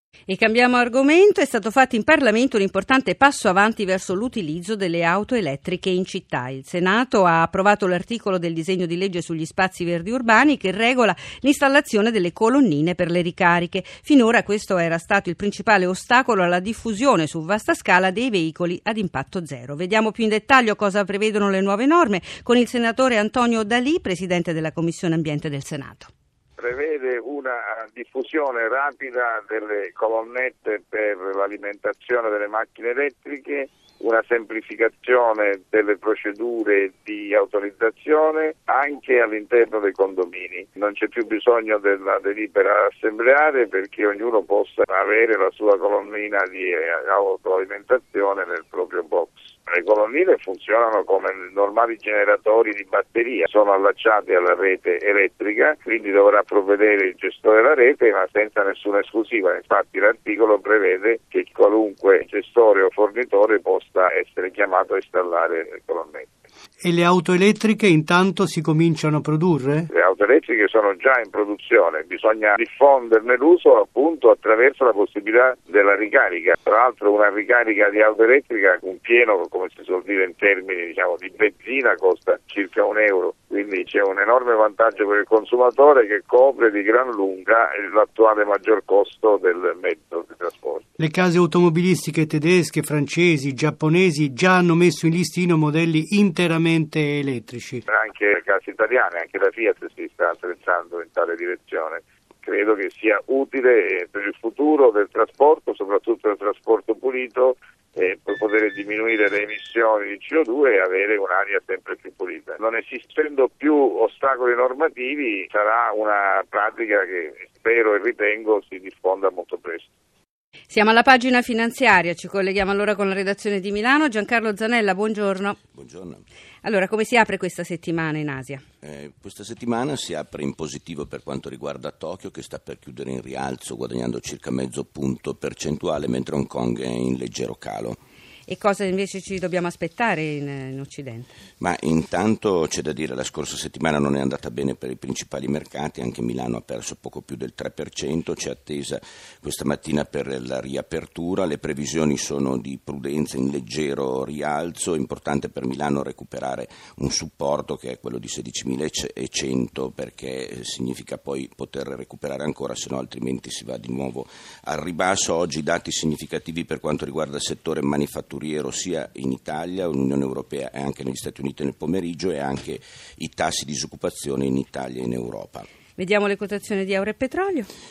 E cambiamo argomento, è stato fatto in Parlamento un importante passo avanti verso l'utilizzo delle auto elettriche in città. Il Senato ha approvato l'articolo del disegno di legge sugli spazi verdi urbani che regola l'installazione delle colonnine per le ricariche. Finora questo era stato il principale ostacolo alla diffusione su vasta scala dei veicoli ad impatto zero. Vediamo più in dettaglio cosa prevedono le nuove norme con il senatore Antonio Dalì, presidente della Commissione Ambiente del Senato prevede una diffusione rapida delle colonnette per l'alimentazione delle macchine elettriche, una semplificazione delle procedure di autorizzazione anche all'interno dei condomini. Non c'è più bisogno della delibera assembleare perché ognuno possa avere la sua colonnina di autoalimentazione nel proprio box. Le colonnine funzionano come normali generatori di batteria, sono allacciate alla rete elettrica, quindi dovrà provvedere il gestore della rete ma senza nessuna esclusiva. Infatti l'articolo prevede che qualunque gestore o fornitore possa essere chiamato a installare le colonnette. E le auto elettriche intanto si cominciano a produrre? Le auto elettriche sono già in produzione, bisogna diffonderne l'uso appunto attraverso la possibilità della ricarica. Tra l'altro una ricarica di auto elettrica, un pieno, come si suol dire in termini diciamo, di benzina, costa circa un euro, quindi c'è un enorme vantaggio per il consumatore che copre di gran lunga l'attuale maggior costo del mezzo di trasporto. Le case automobilistiche tedesche, francesi, giapponesi già hanno messo in listino modelli interamente elettrici. Anche le case italiane, anche la Fiat si sta attrezzando in tale direzione. Credo che sia utile per il futuro del trasporto, soprattutto del trasporto pulito, eh, per poter diminuire le emissioni di CO2 e avere un'aria sempre più pulita. Non esistendo più ostacoli normativi sarà una pratica che spero e ritengo si diffonda molto presto. Siamo alla pagina finanziaria, ci colleghiamo allora con la redazione di Milano. Giancarlo Zanella, buongiorno. Buongiorno. Allora, come si apre questa settimana in Asia? Eh, questa settimana si apre in positivo per quanto riguarda Tokyo, che sta per chiudere in rialzo, guadagnando circa mezzo punto percentuale, mentre Hong Kong è in leggero calo. E cosa invece ci dobbiamo aspettare in, in, Occidente? Ma intanto c'è da dire la scorsa settimana non è andata bene per i principali mercati, anche Milano ha perso poco più del 3%, c'è attesa questa mattina per la riapertura, le previsioni sono di prudenza in leggero rialzo, è importante per Milano recuperare un supporto che è quello di 16.100 perché significa poi poter recuperare ancora, se no altrimenti si va di nuovo al ribasso. Oggi dati significativi per quanto riguarda il settore manifatturiero manifatturiero sia in Italia, l'Unione Europea e anche negli Stati Uniti nel pomeriggio e anche i tassi di disoccupazione in Italia e in Europa. Vediamo le quotazioni di euro e petrolio.